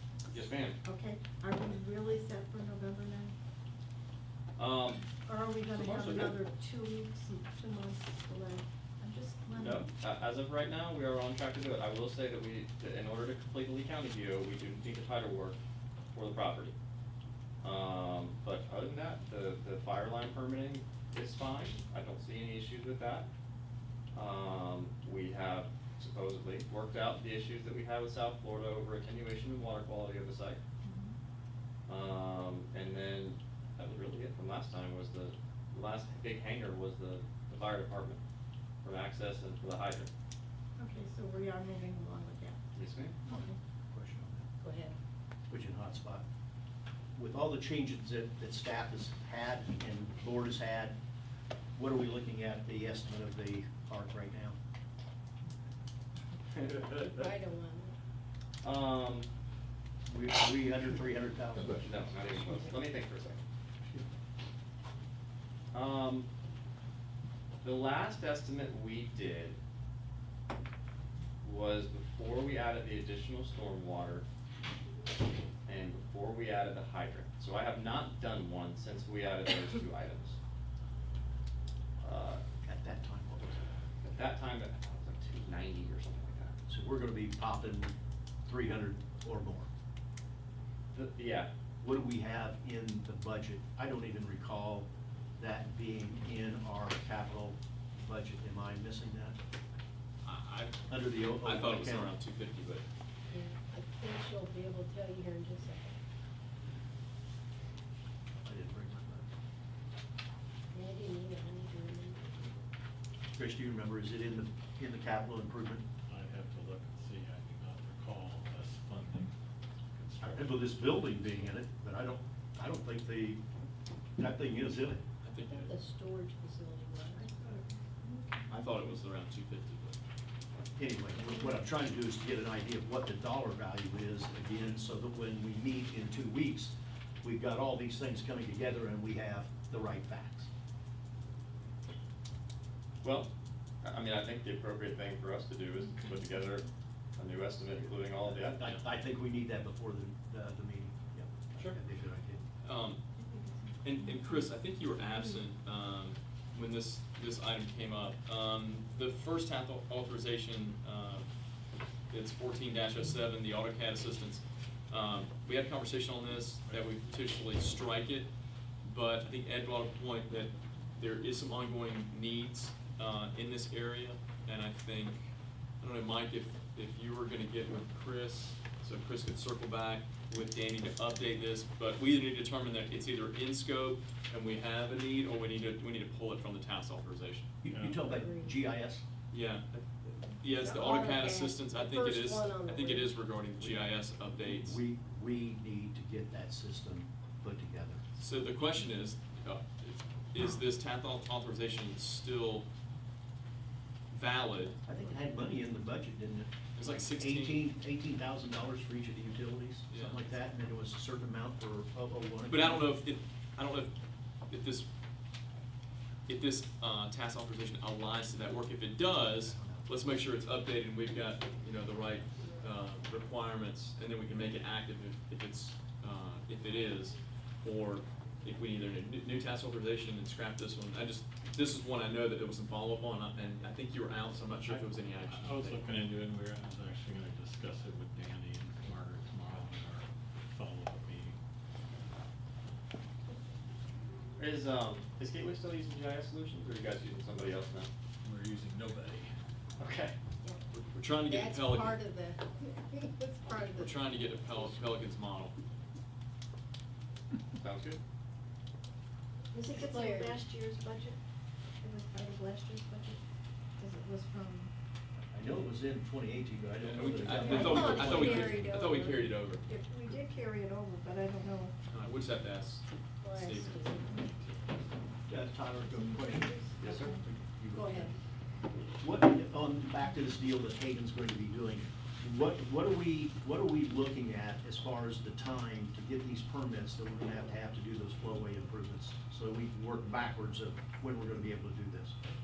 Yes, ma'am. Okay, are we really set for November now? Um, Or are we gonna Two months have ago. another two weeks, and two months delay? I'm just no, wondering. a- as of right now, we are on track to do it. I will say that we, that in order to complete the Lee County deal, we do need the title work for the property. Um, but other than that, the, the fire line permitting is fine. I don't see any issues with that. Um, we have supposedly worked out the issues that we had with South Florida over attenuation and water quality of the site. Mm-hmm. Um, and then that was really it from last time was the, the last big hanger was the, the fire department from access and for the hydrant. Okay, so we are moving along with that. Yes, ma'am? Okay. Question on Go ahead. that, put you in a hot spot. With all the changes that, that staff has had and the board has had, what are we looking at the estimate of the park right now? I don't want. Um, We, are we under three hundred thousand? no, not even close. Let me think for a second. Um, the last estimate we did was before we added the additional stormwater and before we added the hydrant. So I have not done one since we added those two items. Uh, At that time, what was it? At that time, it was like two ninety or something like that. So we're gonna be popping three hundred or more. The- Yeah, What do we have in the budget? I don't even recall that being in our capital budget. Am I missing that? I, I- Under the o- I thought it was account. around two fifty, but Yeah, I think she'll be able to tell you here in just a second. I didn't bring my budget. Yeah, I didn't either, I need to remember. Chris, do you remember, is it in the, in the capital improvement? I'd have to look and see, I do not recall us funding I construction. remember this building being in it, but I don't, I don't think the, that thing is in it. I I think, think the it- storage facility was. I thought it was around two fifty, but Anyway, what- what I'm trying to do is to get an idea of what the dollar value is again, so that when we meet in two weeks, we've got all these things coming together and we have the right facts. Well, I I mean, I think the appropriate thing for us to do is to put together a new estimate, including all of the I, items. I think we need that before the, the, the meeting, yep. Sure. That'd be a good idea. Um, and, and Chris, I think you were absent, um, when this, this item came up. Um, the first half au- authorization, uh, it's fourteen 7 the AutoCAD assistance. Um, we had a conversation on this, that we potentially strike it, but I think Ed brought up a point that there is some ongoing needs, uh, in this area, and I think, I don't know, Mike, if, if you were gonna get with Chris, so Chris could circle back with Danny to update this, but we need to determine that it's either in scope and we have a need, or we need to, we need to pull it from the task authorization. You, you talking about GIS? Yeah, yeah, it's the The AutoCAD, AutoCAD assistance, I the think it first is, one on I the think it list. is regarding GIS updates. We, we need to get that system put together. So the question is, uh, is this TAP au- authorization still valid? I think it had money in the budget, didn't it? It was like 16. Eighteen thousand dollars for each of the utilities, Yeah. something like that, and then it was a certain amount for O O one. But I don't know if, if- I don't know if- if this, if this uh, task authorization aligns to that work. If it does, let's make sure it's updated and we've got, you know, the right uh, requirements, and then we can make it active if- if it's, uh, if it is, or if we either need new- new task authorization and scrap this one. I just, this is one I know that it was some follow-up on, uh, and I think you were out, so I'm not sure if it was any action. I I was looking into it, and we were, I was actually gonna discuss it with Danny and Margaret tomorrow in our follow-up meeting. Is, um, is Gateway still using GIS solutions, or are you guys using somebody else now? We're using nobody. Okay. We're- We're trying to get That's to Pelican. part of the, that's part of the. We're trying to get to Pel- Pelican's model. Sounds good? Was it just Declared. last year's budget? It was part of last year's budget? Because it was from, I know it was in twenty eighteen, but I don't Yeah, know. we- that it I- I got thought we- back to I thought we 2018. carried- I thought we carried it over. if we did carry it over, but I don't know. Uh, we just have to ask Well, Steve. it's- Uh, Tyler, go question. Yes, sir. You Go ahead. What, on, back to this deal that Hayden's going to be doing, what, what are we, what are we looking at as far as the time to get these permits that we're gonna have to have to do those flowway improvements? So that we can work backwards of when we're gonna be able to do this.